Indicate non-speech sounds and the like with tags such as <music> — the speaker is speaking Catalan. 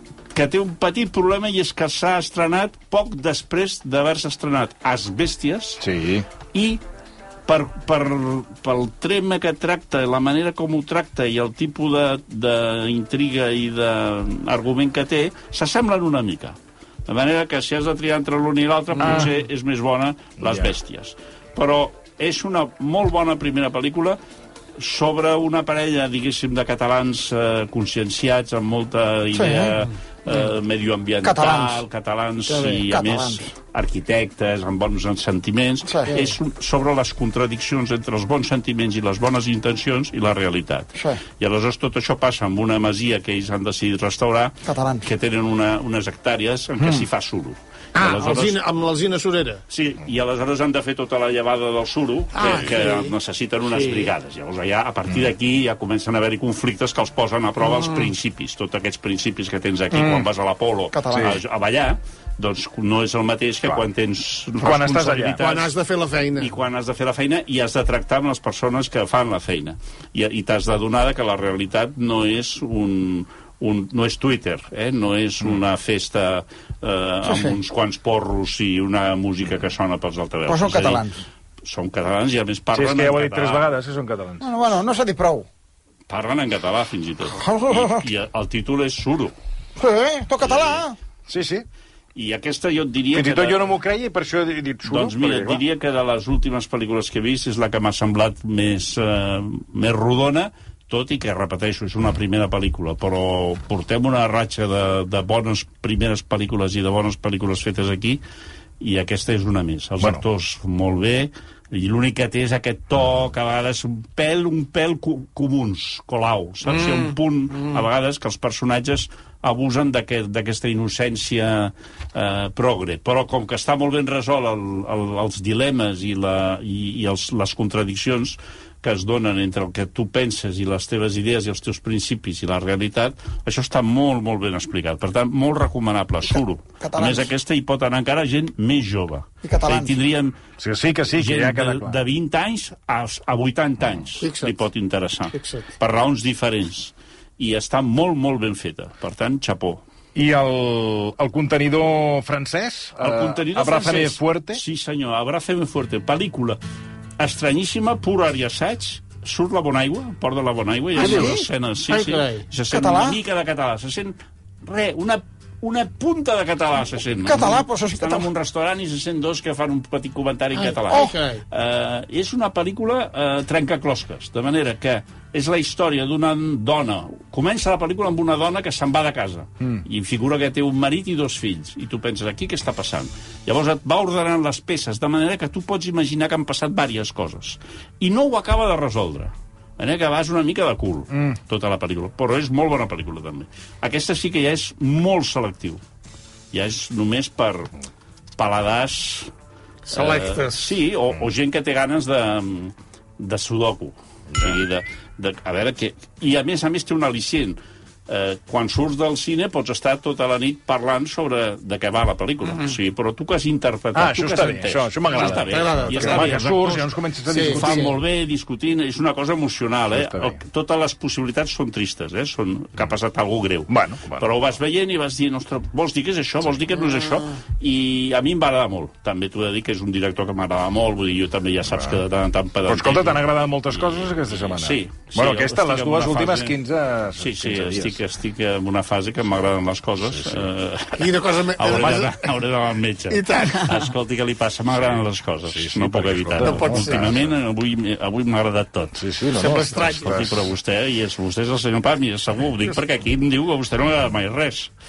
que té un petit problema i és que s'ha estrenat poc després d'haver-se estrenat As Bèsties Sí. i per, per, pel trema que tracta, la manera com ho tracta i el tipus d'intriga i d'argument que té, s'assemblen una mica. De manera que si has de triar entre l'un i l'altre, ah. potser és més bona Les Ja. Bèsties. Però és una molt bona primera pel·lícula sobre una parella, diguéssim, de catalans eh, conscienciats, amb molta idea sí. eh, medioambiental, Mm. Catalans. catalans Que bé, i, a catalans. més, arquitectes, amb bons sentiments. Sí. És un- sobre les contradiccions entre els bons sentiments i les bones intencions i la realitat. Sí. I aleshores tot això passa amb una masia que ells han decidit restaurar, Catalans. Mm. que tenen una, unes hectàrees en què s'hi fa suro. Ah, Aleshores- alzina, amb l'alzina Sorera. Sí, i aleshores han de fer tota la llevada del suro, que, Ah, que sí. necessiten unes brigades. Llavors, allà, a partir Mm. d'aquí, ja comencen a haver-hi conflictes que els posen a prova Mm. els principis, tots aquests principis que tens aquí quan vas a l'Apolo a, Català. a ballar, doncs no és el mateix que quan tens Quan estàs allà. responsabilitats Quan has de fer la feina. i quan has de fer la feina i has de tractar amb les persones que fan la feina. I, i t'has d'adonar que la realitat no és un un, no és Twitter, eh? no és Mm. una festa eh, amb uns quants porros i una música que sona pels altaveus. Però són És a dir, catalans. Són catalans i a més Sí, parlen és que ja ho en he dit català. tres vegades, que són catalans. Bueno, bueno, no s'ha dit prou. Parlen en català, fins i tot. <laughs> I, i el títol és Suro. Eh, tot català. Sí, sí. I aquesta jo et diria... Fins i que tot de- jo no m'ho creia i per això he dit suro. Doncs mira, perquè, et clar, diria que de les últimes pel·lícules que he vist és la que m'ha semblat més, eh, més rodona, tot i que, repeteixo, és una primera pel·lícula, però portem una ratxa de, de bones primeres pel·lícules i de bones pel·lícules fetes aquí, i aquesta és una més. Bueno. Els bueno. actors molt bé, i l'únic que té és aquest to que a vegades un pèl, un pèl co comuns, colau, saps? Mm. Hi ha un punt, a vegades, que els personatges abusen d'aquest- d'aquesta innocència eh, progre. Però com que està molt ben resolt el, el, els dilemes i, la, i, i els, les contradiccions que es donen entre el que tu penses i les teves idees i els teus principis i la realitat, això està molt, molt ben explicat. Per tant, molt recomanable, suro. A catalans. més, aquesta hi pot anar encara gent més jove. I O catalans. sigui, tindríem Sí, sí que sí, que gent ja de, queda clar. de 20 anys a, a 80 anys Fixa't. li pot interessar. Fixa't. Per raons diferents. I està molt, molt ben feta. Per tant, xapó. I el, el contenidor francès? El eh, contenidor Abrázame francès. fuerte? Sí, senyor, Abrázame fuerte. Pel·lícula estranyíssima, pura i assaig. Surt la bona aigua, port de la bona aigua, i Ah, hi ha sí? una escena. Sí, Ai, sí. carai. Se sent Català? una mica de català. Se sent, re, una una punta de català se sent. Català, però això és Estan català. en un restaurant i se sent dos que fan un petit comentari en Ai, català. oh! Carai. Eh, és una pel·lícula eh, trencaclosques, de manera que és la història d'una dona. Comença la pel·lícula amb una dona que se'n va de casa mm. i figura que té un marit i dos fills. I tu penses, aquí què està passant? Llavors et va ordenant les peces, de manera que tu pots imaginar que han passat diverses coses. I no ho acaba de resoldre. De manera que vas una mica de cul, mm. tota la pel·lícula. Però és molt bona pel·lícula, també. Aquesta sí que ja és molt selectiu. Ja és només per paladars Selectes. Eh, sí, o, Mm. o gent que té ganes de, de sudoku. O sigui, de, de, a veure què... I a més a més té un al·licient. Eh, quan surts del cine pots estar tota la nit parlant sobre de què va la pel·lícula. Mm -hmm. o sigui, però tu que has interpretat, Mm-hmm. Ah, tu això que està has bé, entès. això- això m'agrada. Està bé. T'agrada, I està t'agrada. bé, que els surts actors i llavors comences a Sí, ho discutir. fan molt bé, discutint, és una cosa emocional, eh? Està bé. El- Totes les possibilitats són tristes, eh? Són que ha passat alguna greu. Bueno, bueno. Però ho vas veient i vas dir, ostres, vols dir que és això, vols dir que no és això? I a mi em va agradar molt. També t'ho he de dir que és un director que m'agrada molt, vull dir, jo també ja saps que de tant en tant Però pedantejo. escolta, t'han agradat moltes coses aquesta setmana. Sí, sí, bueno, jo aquesta, estic les en dues una últimes fase- 15, Sí, sí, 15 dies. estic, estic en una fase que m'agraden les coses. Sí, sí. Eh, Quina cosa me- Hauré Vas- d'anar hauré d'anar al metge. I tant. Escolti, què li passa? M'agraden les coses. Sí, sí, no puc perquè, evitar-ho. escolta, no pot ser. Últimament, avui, avui m'ha agradat tot. Sí, sí, no, Sembla no, estrany. Escolti, però vostè, i és, vostè és el senyor Pami, és segur, ho dic perquè aquí em diu que a vostè no m'agrada mai res.